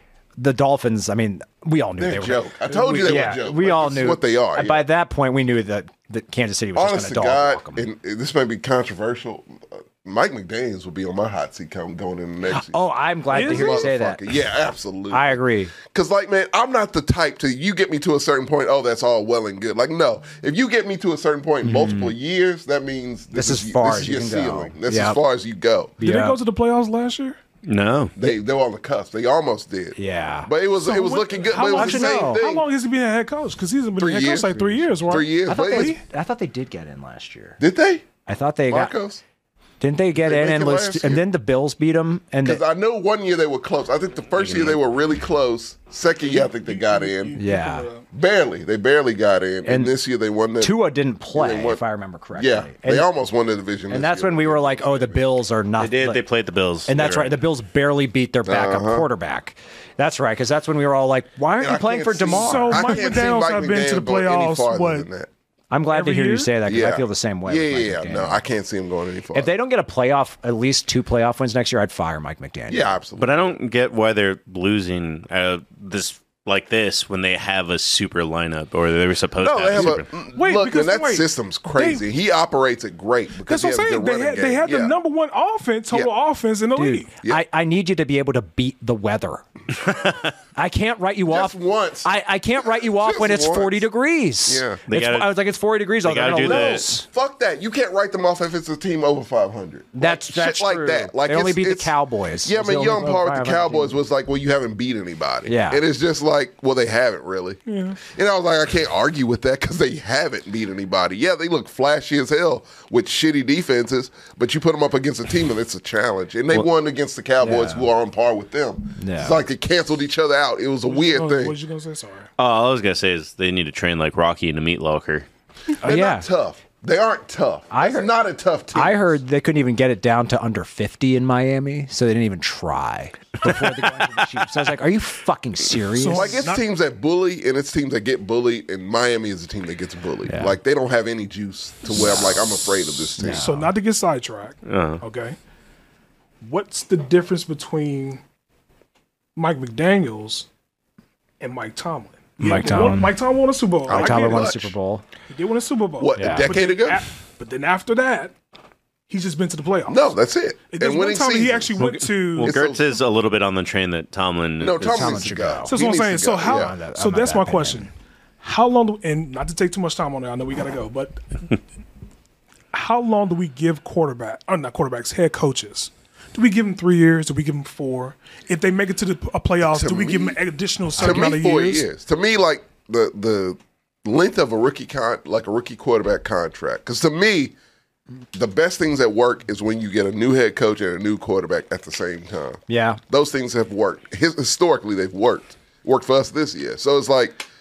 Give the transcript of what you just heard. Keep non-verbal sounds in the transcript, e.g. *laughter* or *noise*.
the Dolphins. I mean, we all knew They're they a were joke. I told you they were a yeah, joke. We Like, all this is knew what they are, And By yeah. that point, we knew that that Kansas City was honest just to going to dog God, walk 'em. and this may be controversial. uh, Mike McDaniels will be on my hot seat come going in the next year. Oh, I'm glad to Is hear you say that. Motherfucker. Yeah, absolutely. I agree. Cause like, man, I'm not the type to you get me to a certain point. Oh, that's all well and good. Like, no, if you get me to a certain point, multiple years, that means This is far Mm-hmm. as you your can go. That's Yep. as far as you go. Did yeah. they go to the playoffs last year? No. They they were on the cusp. They almost did. Yeah. but it was it was what- looking good. how But it long- was the same how'd you know? thing. How long has he been a head coach? Because he's been Three a head years. coach like three years, right? Three years. I thought, But it was- they, I thought they did get in last year. did they? I thought they got. Marcos. Didn't they get They in make and it lose, last and year. then the Bills beat them? And Because the- I know one year they were close. I think the first year they were really close. Second year I think they got in. yeah, Barely. They barely got in. And, And this year they won the Tua didn't play, They won- if I remember correctly. Yeah. and, they almost won the division. and that's when we were like, "Oh, the Bills are They not." did. like- They played the Bills. And that's They were- right. The Bills barely beat their backup quarterback. That's right, because that's when we were all like, "Why aren't And you Uh-huh. I playing can't for see- Demar?" So- I Mike can't see McDaniels have been to the going any playoffs, farther what? than that. I'm glad to Every hear you year? say that because Yeah, I feel the same way. Yeah, with Mike yeah, yeah. McDaniel. No, I can't see him going any farther. If they don't get a playoff, at least two playoff wins next year, I'd fire Mike McDaniel. yeah, absolutely. But I don't get why they're losing uh, this like this when they have a super lineup or they were supposed no, to they have, have a a super. mm, Wait, look, because- and that wait. system's crazy. he operates it great because That's what he I'm saying. has a good They running had, game. they had Yeah. the number one offense, total Yeah. offense in the Dude, league. I, I need you to be able to beat the *laughs* weather. I can't write you Just off once. I, I can't write you off Just when it's once. 40 degrees. Yeah. They It's- gotta- I was like, it's 40 degrees. I'll they gotta do do lose. this. Fuck that. You can't write them off if it's a team over 500. That's- Like, that's shit like true. that. Like They only it's- beat the it's- Cowboys. Yeah, I It's the mean, you're on only par with the 500 Cowboys team. was like, well, you haven't beat anybody. Yeah. And it's just like, well, they haven't really. Yeah. And I was like, I can't argue with that because they haven't beat anybody. Yeah, they look flashy as hell with shitty defenses, but you put them up against a team and it's a challenge. And they won against the Cowboys Yeah. who are on par with them. Yeah. It's like they canceled each other out. It was a weird Oh, thing. What you gonna say? Sorry. Oh, all I was gonna say is they need to train like Rocky in a meat locker. Oh, They're yeah. not tough. They aren't tough. I it's heard- not a tough team. I heard they couldn't even get it down to under 50 in Miami, so they didn't even try before they got to the Chiefs. So I was like, are you fucking serious? So, Like it's Not- teams that bully and it's teams that get bullied, and Miami is a team that gets bullied. Like they don't have any juice to where I'm like I'm afraid of this team. So not to get sidetracked. Uh-huh. Okay. What's the difference between Mike McDaniels and Mike Tomlin? Yeah, Mike won- Tomlin. Mike Tomlin won a Super Bowl. I Mike get Tomlin it. won a much. Super Bowl. He did win a Super Bowl. What Yeah. a But then decade ago? a- but then after that, he's just been to the playoffs. No, that's it. There's one time he seasons. actually went to. Well, It's a- Gertz is a little bit on the train that Tomlin. no is- Tomlin Tomlin needs to should go. go. So that's He what I'm needs saying. to So go, how? yeah. not- so I'm not that's that my bad. question. How long? Do, and not to take too much time on it. I know we gotta go, but *laughs* how long do we give quarterback? Or not quarterbacks, head coaches. Do we give them three years? Do we give them four? If they make it to the a playoffs, To do we give me- them an additional To certain amount me, of four years? years. To me, like the the length of a rookie con like a rookie quarterback contract. Because to me, the best things that work is when you get a new head coach and a new quarterback at the same time. Yeah. those things have worked His, historically. They've worked worked for us this year. So it's like